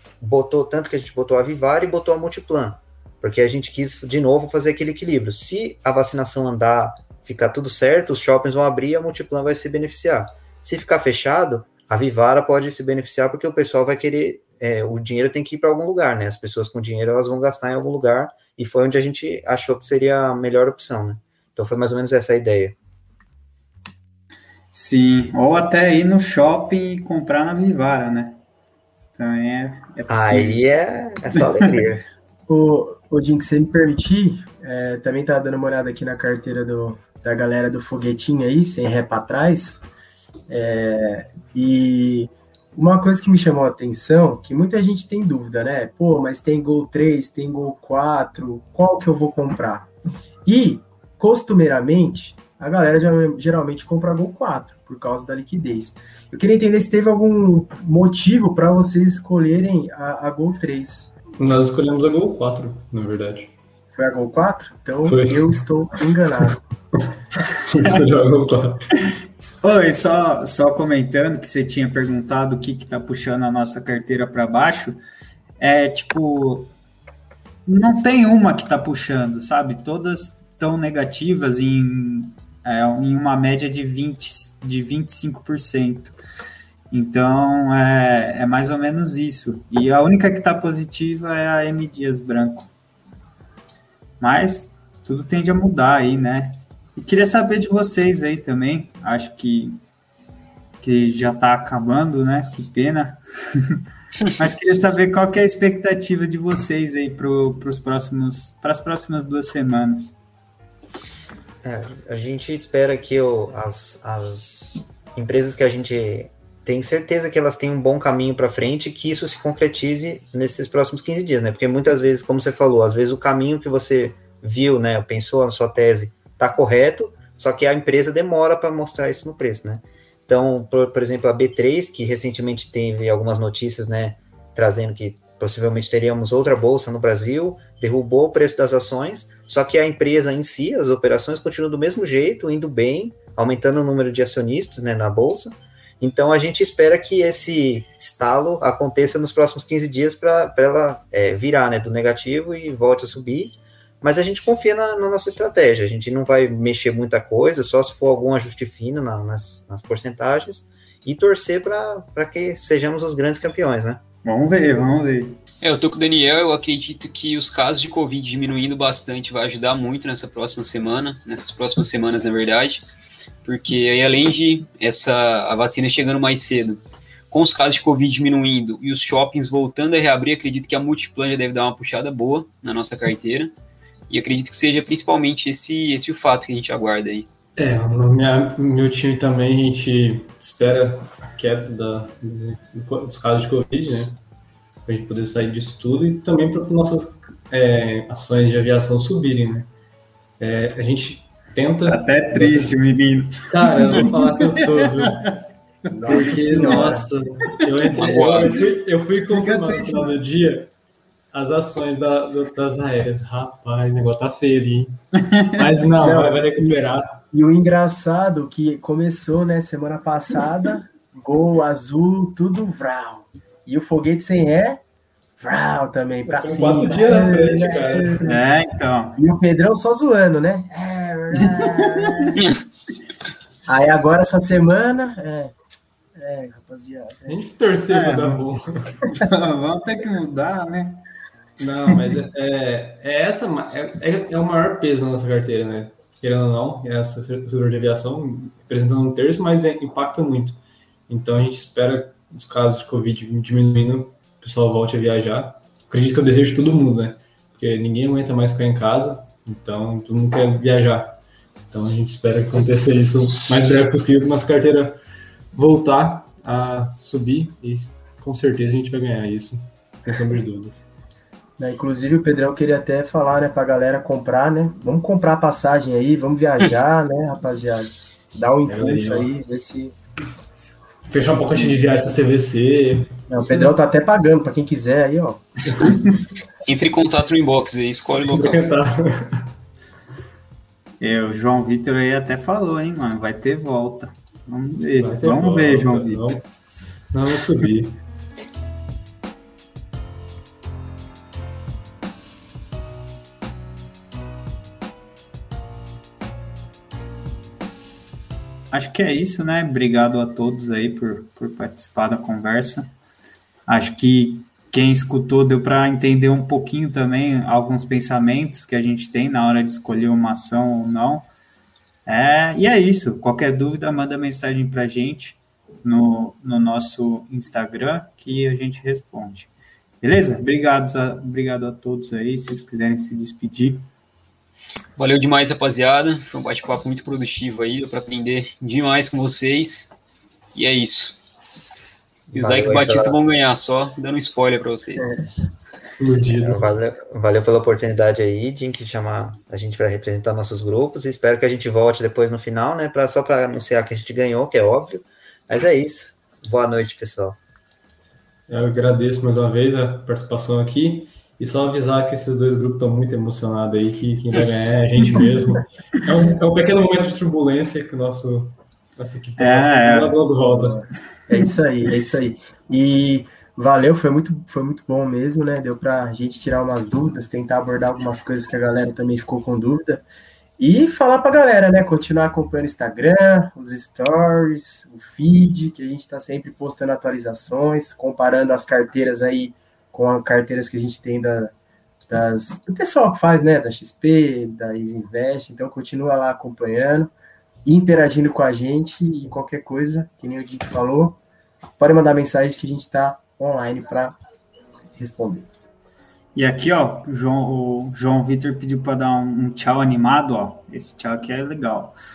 botou tanto que a gente botou a Vivara e botou a Multiplan porque a gente quis de novo fazer aquele equilíbrio. Se a vacinação andar, ficar tudo certo, os shoppings vão abrir, a Multiplan vai se beneficiar. Se ficar fechado, a Vivara pode se beneficiar porque o pessoal vai querer, é, o dinheiro tem que ir para algum lugar, né? As pessoas com dinheiro elas vão gastar em algum lugar e foi onde a gente achou que seria a melhor opção, né? Então foi mais ou menos essa a ideia. Sim, ou até ir no shopping e comprar na Vivara, né? Também é, é possível. Aí é, é só alegria. o, Ô, Jim, se você me permitir, é, também tá dando uma olhada aqui na carteira do, da galera do foguetinho aí, sem ré para trás. É, e uma coisa que me chamou a atenção, que muita gente tem dúvida, né? Pô, mas tem Gol 3, tem Gol 4, qual que eu vou comprar? E, costumeiramente, a galera geralmente compra Gol 4, por causa da liquidez. Eu queria entender se teve algum motivo para vocês escolherem a, a Gol 3. Nós escolhemos a Gol 4, na verdade. Foi a Gol 4? Então Foi. eu estou enganado. Escolheu a Gol 4. Oi, só, só comentando que você tinha perguntado o que está puxando a nossa carteira para baixo. É tipo, não tem uma que está puxando, sabe? Todas estão negativas em, é, em uma média de, 20, de 25%. Então é, é mais ou menos isso. E a única que está positiva é a M Dias Branco. Mas tudo tende a mudar aí, né? E queria saber de vocês aí também. Acho que, que já está acabando, né? Que pena. Mas queria saber qual que é a expectativa de vocês aí para os próximos, para as próximas duas semanas. É, a gente espera que o, as, as empresas que a gente tem certeza que elas têm um bom caminho para frente que isso se concretize nesses próximos 15 dias, né? Porque muitas vezes, como você falou, às vezes o caminho que você viu, né, pensou na sua tese, está correto, só que a empresa demora para mostrar isso no preço, né? Então, por, por, exemplo, a B3, que recentemente teve algumas notícias, né, trazendo que possivelmente teríamos outra bolsa no Brasil, derrubou o preço das ações, só que a empresa em si, as operações continuam do mesmo jeito, indo bem, aumentando o número de acionistas, né, na bolsa. Então, a gente espera que esse estalo aconteça nos próximos 15 dias para ela é, virar, né, do negativo e volte a subir mas a gente confia na, na, nossa estratégia. A gente não vai mexer muita coisa, só se for algum ajuste fino na, nas, nas porcentagens e torcer para que sejamos os grandes campeões, né? Vamos ver, vamos ver. É, eu tô com o Daniel, eu acredito que os casos de Covid diminuindo bastante vai ajudar muito nessa próxima semana, nessas próximas semanas, na verdade, porque aí além de essa a vacina chegando mais cedo, com os casos de Covid diminuindo e os shoppings voltando a reabrir, acredito que a Multiplan já deve dar uma puxada boa na nossa carteira. E acredito que seja principalmente esse, esse o fato que a gente aguarda aí. É, no minha, meu time também a gente espera a queda da, dos casos de Covid, né? Para a gente poder sair disso tudo e também para nossas é, ações de aviação subirem, né? É, a gente tenta. Tá até triste, menino. Cara, eu vou falar que eu tô, viu? Porque, nossa, eu, entrei, eu, eu fui, eu fui confirmado no final do dia as ações da, das aéreas. Rapaz, o negócio tá feio hein? Mas não, não vai, vai recuperar. E o engraçado que começou, né, semana passada, gol azul, tudo vral. E o foguete sem ré, vral também, pra cima. Quatro dias na frente, cara. É, então. E o Pedrão só zoando, né? É, é, é. Aí agora essa semana, é, é, rapaziada. A gente torceu é, pra dar bom. Vamos ter que mudar, né? Não, mas é, é, é essa é, é, é, o maior peso na nossa carteira, né? Querendo ou não, é essa setor de aviação representando um terço, mas é, impacta muito. Então a gente espera os casos de Covid diminuindo, o pessoal volte a viajar. Acredito que eu desejo todo mundo, né? Porque ninguém aguenta mais ficar em casa, então todo mundo quer viajar. Então a gente espera que aconteça isso o mais breve possível, nossa carteira voltar a subir e com certeza a gente vai ganhar isso, sem sombra de dúvidas. Né? Inclusive o Pedrão queria até falar, né, pra galera comprar, né? Vamos comprar passagem aí, vamos viajar, né, rapaziada? Dá um impulso aí, ver se. Fechar um pouco de viagem para CVC. Não, o Pedrão tá até pagando para quem quiser aí, ó. Entre em contato no inbox aí, escolhe o local. É, o João Vitor aí até falou, hein, mano? Vai ter volta. Vamos ver, vamos volta, ver, João Vitor. Não, não subir. Acho que é isso, né? Obrigado a todos aí por, por participar da conversa. Acho que quem escutou deu para entender um pouquinho também alguns pensamentos que a gente tem na hora de escolher uma ação ou não. É, e é isso. Qualquer dúvida, manda mensagem para a gente no, no nosso Instagram que a gente responde. Beleza? Obrigado a, obrigado a todos aí. Se vocês quiserem se despedir. Valeu demais, rapaziada. Foi um bate-papo muito produtivo aí, deu para aprender demais com vocês. E é isso. E os Alex Batista vão ganhar, só dando um spoiler para vocês. É. Valeu, valeu pela oportunidade aí, Jim, que chamar a gente para representar nossos grupos. Espero que a gente volte depois no final, né? Pra, só para anunciar que a gente ganhou, que é óbvio. Mas é isso. Boa noite, pessoal. Eu agradeço mais uma vez a participação aqui. E só avisar que esses dois grupos estão muito emocionados aí, que quem vai ganhar é a gente mesmo. É um, é um pequeno momento de turbulência que o nosso nossa equipe tá é, é. logo volta. É isso aí, é isso aí. E valeu, foi muito, foi muito bom mesmo, né? Deu para a gente tirar umas dúvidas, tentar abordar algumas coisas que a galera também ficou com dúvida. E falar para a galera, né? Continuar acompanhando o Instagram, os stories, o feed, que a gente está sempre postando atualizações, comparando as carteiras aí com as carteiras que a gente tem da, das, do pessoal que faz, né? Da XP, da Isinvest. Então, continua lá acompanhando interagindo com a gente e qualquer coisa, que nem o Dick falou, pode mandar mensagem que a gente está online para responder. E aqui, ó, o João, o João Vitor pediu para dar um, um tchau animado, ó. Esse tchau aqui é legal.